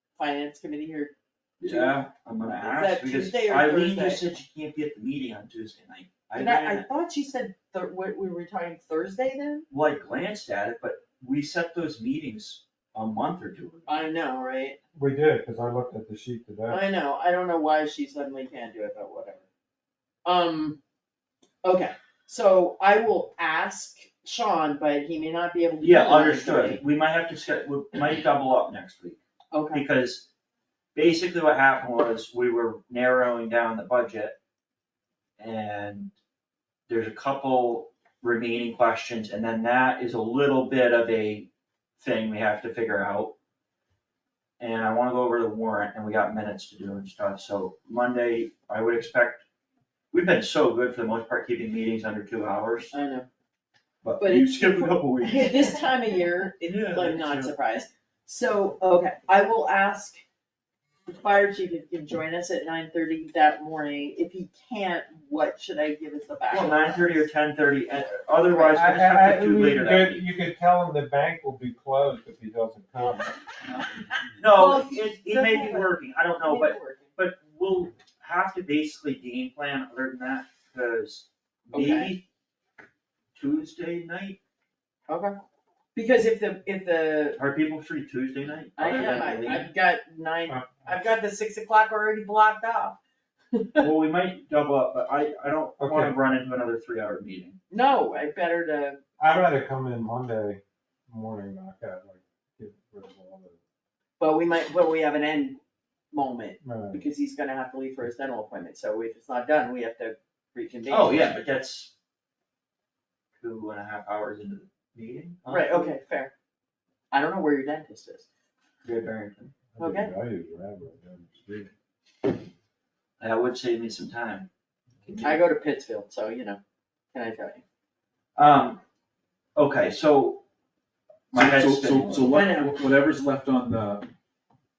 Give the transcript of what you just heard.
finance committee here? Yeah, I'm gonna that ask, because Tuesday or Eileen just Thursday? said she can't be at the meeting on Tuesday night. I And I, I ran, thought she said, Thur- we, we were talking Thursday then? well, I glanced at it, but we set those meetings a month or two. ago. I know, right? We did, cause I looked at the sheet today. I know, I don't know why she suddenly can't do it, but whatever. Um, okay, so I will ask Sean, but he may not be able to. do Yeah, it on understood, Thursday. we might have to set, we might double up next week. Okay, Because basically what happened was we were narrowing down the budget. And there's a couple remaining questions and then that is a little bit of a thing we have to figure out. And I wanna go over the warrant and we got minutes to do and stuff, so Monday, I would expect, we've been so good for the most part, keeping meetings under two hours, I know. but But you it's- skipped a couple weeks. This time of year, Yeah, it- I'm yeah. not surprised. So, okay, I will ask the fire chief if he can join us at nine thirty that morning. If he can't, what should I give as the backup? Well, nine thirty or ten thirty, eh, otherwise I- we'll just have I- to do you later that could- week. You could tell him the bank will be closed if he doesn't come. Well, No, it, it may that's- be working, I don't know, but, but we'll have to basically game plan other than that, cause maybe Tuesday night, Okay. Because if the, if the, are people free Tuesday night? I other am, than I- Lee? I've got nine, I've got the six o'clock already blocked off. Well, we might double up, but I, I don't wanna Okay. run into another three hour meeting. No, I better to, I'd rather come in Monday morning, knock out, like, get rid of all but we might, but we have an end moment the. because he's gonna have to leave for his dental appointment. So if it's not done, we have to reconvene. Oh, yeah, but that's two and a half hours into the meeting. huh? Right, okay, fair. I don't know where your dentist is. Yeah, Barrington, Okay. I use rabbit down the street. that would save me some time. I go to Pittsfield, so you know, can I tell you? Um, okay, so. My So, head's so, spinning. so I know. what, whatever's left on the,